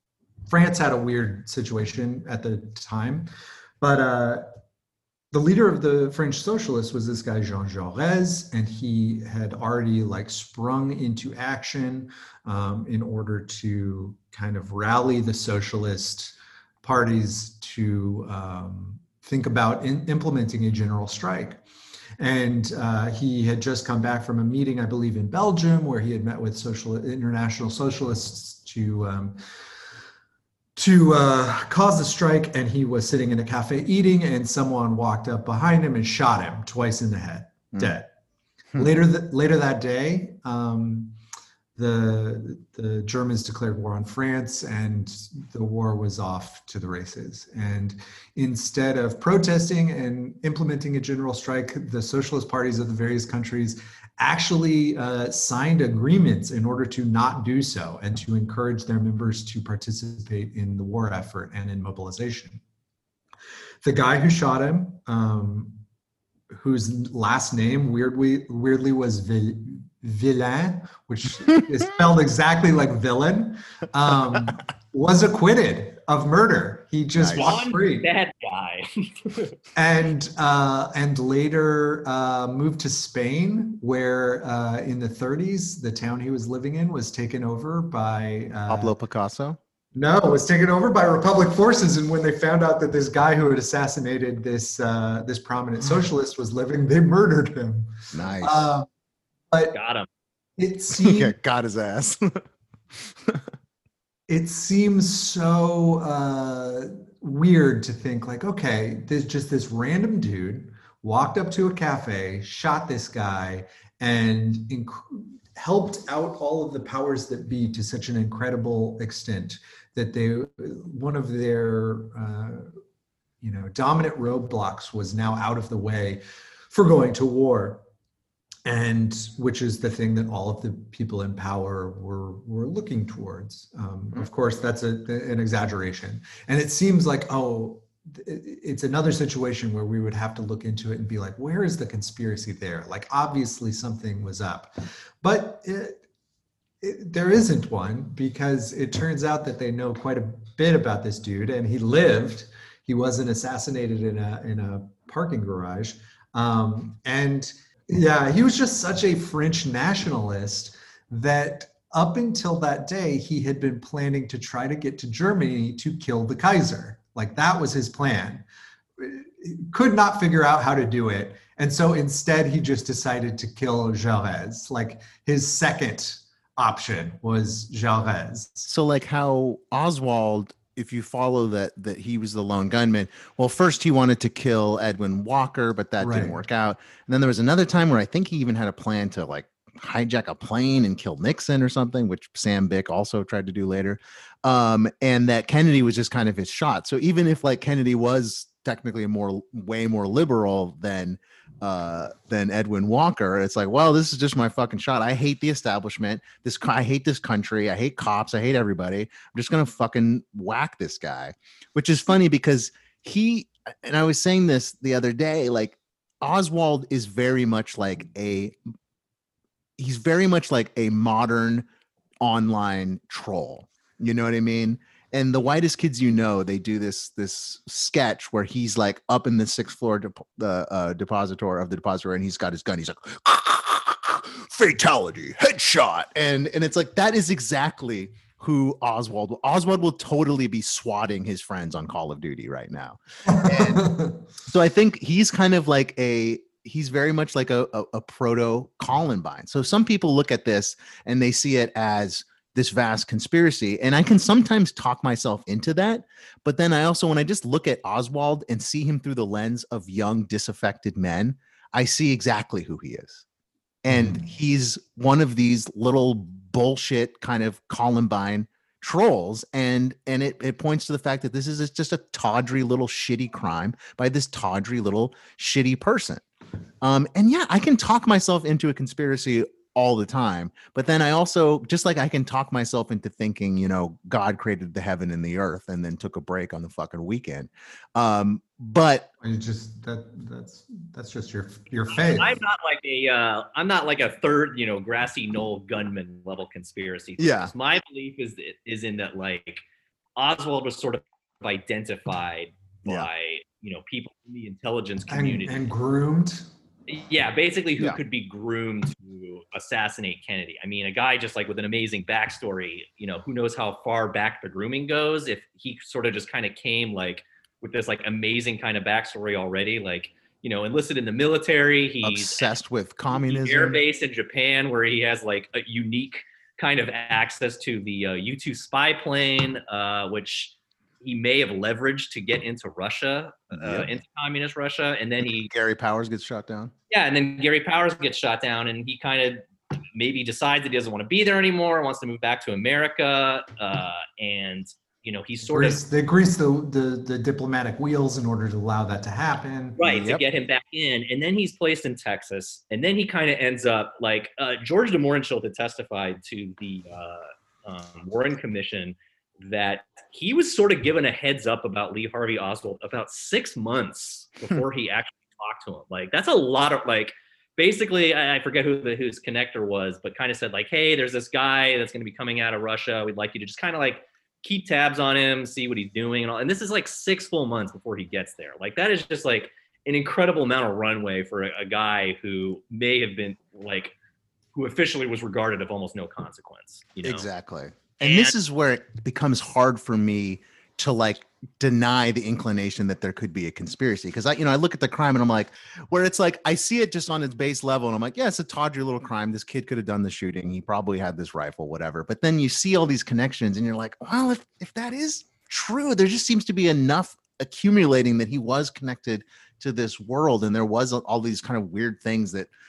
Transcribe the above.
France had a weird situation at the time, but uh, the leader of the French socialists was this guy Jean Jaurès, and he had already like sprung into action um, in order to kind of rally the socialist parties to um, think about in, implementing a general strike. And uh, he had just come back from a meeting, I believe, in Belgium, where he had met with social international socialists to um, to uh, cause a strike. And he was sitting in a cafe eating, and someone walked up behind him and shot him twice in the head, mm. dead. Hmm. later, th- later that day, um, the the Germans declared war on France, and the war was off to the races. And instead of protesting and implementing a general strike, the socialist parties of the various countries actually uh, signed agreements in order to not do so and to encourage their members to participate in the war effort and in mobilization. The guy who shot him, um, whose last name weirdly weirdly was Villain, which is spelled exactly like villain, um, was acquitted of murder. He just nice. walked free. Bad guy. and uh, and later uh, moved to Spain, where uh, in the 30s the town he was living in was taken over by uh, Pablo Picasso. No, it was taken over by Republic forces, and when they found out that this guy who had assassinated this uh, this prominent socialist was living, they murdered him. Nice. But got him. It seems yeah, got his ass. it seems so uh, weird to think like, okay, there's just this random dude walked up to a cafe, shot this guy, and inc- helped out all of the powers that be to such an incredible extent that they one of their uh, you know dominant roadblocks was now out of the way for going to war and which is the thing that all of the people in power were were looking towards. Um, of course, that's a, an exaggeration, and it seems like oh, it's another situation where we would have to look into it and be like, where is the conspiracy there? Like, obviously something was up, but it, it, there isn't one because it turns out that they know quite a bit about this dude, and he lived. He wasn't assassinated in a in a parking garage, um, and yeah, he was just such a French nationalist that up until that day, he had been planning to try to get to Germany to kill the Kaiser. Like that was his plan. Could not figure out how to do it. And so instead, he just decided to kill Jaurès. Like his second option was Jaurès. So, like how Oswald if you follow that that he was the lone gunman well first he wanted to kill edwin walker but that right. didn't work out. And then there was another time where i think he even had a plan to like hijack a plane and kill nixon or something which Sam Byck also tried to do later. Um, and that kennedy was just kind of his shot. So even if like kennedy was technically a more way more liberal than uh, than Edwin Walker. It's like, well, this is just my fucking shot. I hate the establishment. This I hate this country. I hate cops. I hate everybody. I'm just gonna fucking whack this guy, which is funny because he and I was saying this the other day. Like Oswald is very much like a he's very much like a modern online troll. You know what I mean? And the whitest kids you know they do this this sketch where he's like up in the sixth floor the uh, uh, depository of the depository and he's got his gun he's like fatality headshot and and it's like that is exactly who Oswald Oswald will totally be swatting his friends on Call of Duty right now. And so I think he's kind of like a he's very much like a, a, a proto Columbine. So some people look at this and they see it as this vast conspiracy. And I can sometimes talk myself into that. But then I also, when I just look at Oswald and see him through the lens of young, disaffected men, I see exactly who he is. And mm. he's one of these little bullshit kind of Columbine trolls and and it, it points to the fact that this is just a tawdry little shitty crime by this tawdry little shitty person um and yeah i can talk myself into a conspiracy all the time. But then I also just like I can talk myself into thinking, you know, God created the heaven and the earth and then took a break on the fucking weekend. Um, but you just that that's that's just your your faith. I'm not like a uh, I'm not like a third, you know, grassy knoll gunman level conspiracy. Theorist. Yeah. My belief is is in that like Oswald was sort of identified by you know people in the intelligence community and, and groomed yeah, basically who yeah. could be groomed to assassinate Kennedy. I mean, a guy just like with an amazing backstory, you know, who knows how far back the grooming goes. If he sort of just kind of came like with this like amazing kind of backstory already, like, you know, enlisted in the military. He's obsessed with communism. Air base in Japan where he has like a unique kind of access to the uh, U-2 spy plane, uh, which he may have leveraged to get into Russia, uh, into communist Russia, and then he Gary Powers gets shot down. Yeah, and then Gary Powers gets shot down, and he kind of maybe decides that he doesn't want to be there anymore, wants to move back to America, uh, and you know he sort grease, of they grease the, the the diplomatic wheels in order to allow that to happen, right? Yep. To get him back in, and then he's placed in Texas, and then he kind of ends up like uh, George de Mohrenschildt had testified to the uh, um, Warren Commission that he was sort of given a heads up about Lee Harvey Oswald about six months hmm. before he actually talked to him. Like that's a lot of like basically I, forget who the whose connector was, but kind of said like, hey, there's this guy that's going to be coming out of Russia. We'd like you to just kind of like keep tabs on him, see what he's doing, and all. And this is like six full months before he gets there. Like that is just like an incredible amount of runway for a, a guy who may have been like who officially was regarded of almost no consequence. You know? Exactly and this is where it becomes hard for me to like deny the inclination that there could be a conspiracy because I, you know, I look at the crime and I'm like, where it's like I see it just on its base level and I'm like, yeah, it's a tawdry little crime. This kid could have done the shooting. He probably had this rifle, whatever. But then you see all these connections and you're like, well, if if that is true, there just seems to be enough accumulating that he was connected to this world and there was all these kind of weird things that